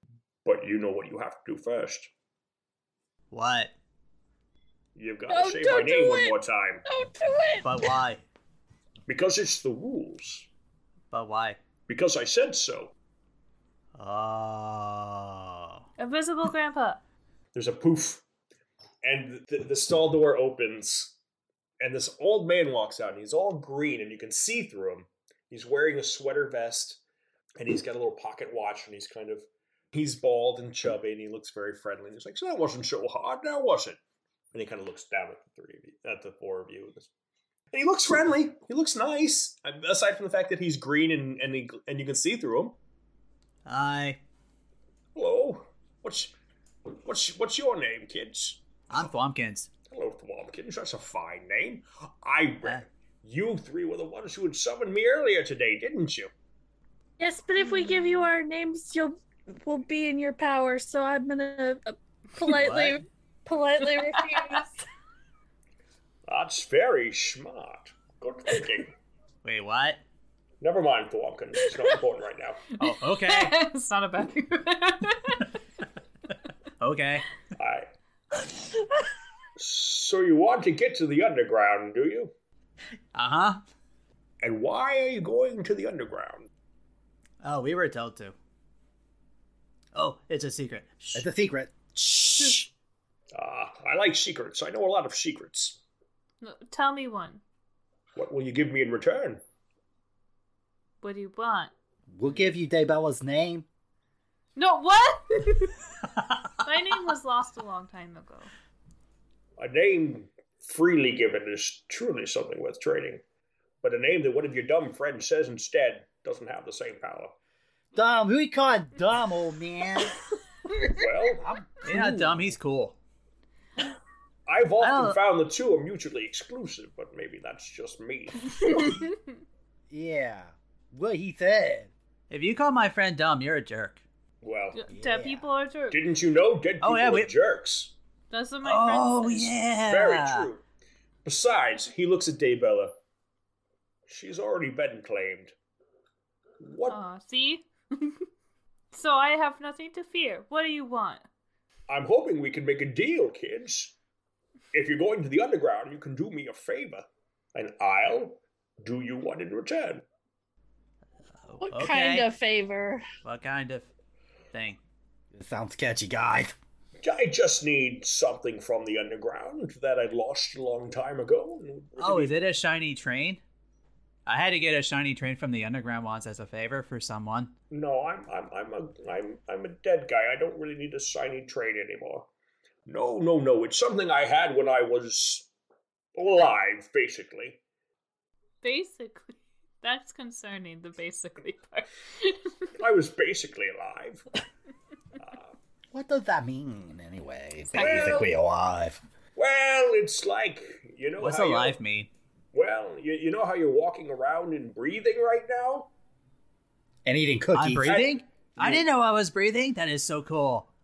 but you know what you have to do first. What? You've got No, to say my don't name do one it. more time Don't do it. But why? because it's the rules. but why? Because I said so. Oh. Invisible Grandpa. There's a poof, and the, the stall door opens, and this old man walks out, and he's all green, and you can see through him. He's wearing a sweater vest, and he's got a little pocket watch, and he's kind of he's bald and chubby, and he looks very friendly. And he's like, "So that wasn't so hard, now was it?" And he kind of looks down at the three of you, at the four of you. And he looks friendly. He looks nice, aside from the fact that he's green and and, he, and you can see through him. I Hello, what's what's what's your name, kids? I'm Thwompkins. Hello, Thwompkins. That's a fine name. I read you three were the ones who had summoned me earlier today, didn't you? Yes, but if we give you our names, you'll we'll be in your power. So I'm gonna uh, politely politely refuse. That's very smart. Good thinking. Wait, what? Never mind, Thwompkins. It's not important right now. Oh, okay. it's not about you. okay. I. So you want to get to the underground, do you? Uh huh. And why are you going to the underground? Oh, we were told to. Oh, it's a secret. Shh. It's a secret. Shh. Ah, I like secrets. I know a lot of secrets. No, Tell me one. What will you give me in return? What do you want? We'll give you Daybella's name. No, what? My name was lost a long time ago. A name freely given is truly something worth trading. But a name that one of your dumb friends says instead doesn't have the same power. Dumb. Who you calling dumb, old man? Well, You're not dumb. He's cool. I've often Oh. found the two are mutually exclusive, but maybe that's just me. yeah. What he said. If you call my friend dumb, you're a jerk. Well, D- Dead people are true. didn't you know dead people Oh, yeah, are we- jerks? That's what my Oh friend said. yeah. Very true. Besides, he looks at Daybella. She's already been claimed. What? Aw, see? so I have nothing to fear. What do you want? I'm hoping we can make a deal, kids. If you're going to the underground, you can do me a favor, and I'll do you one in return. What Okay. kind of favor? What kind of thing? It sounds catchy, guys. I just need something from the underground that I lost a long time ago. and would Oh, is it a shiny train? I had to get a shiny train from the underground once as a favor for someone. No, I'm I'm I'm a I'm I'm a dead guy. I don't really need a shiny train anymore. No, no, no. It's something I had when I was alive, basically. Basically. That's concerning, the basically part. I was basically alive. What does that mean, anyway? Well- Basically alive. Well, it's like you know What's how you- alive mean? well, you, you know how you're walking around and breathing right now. And eating I'm cookies. breathing? I, didn't know I was breathing. That is so cool.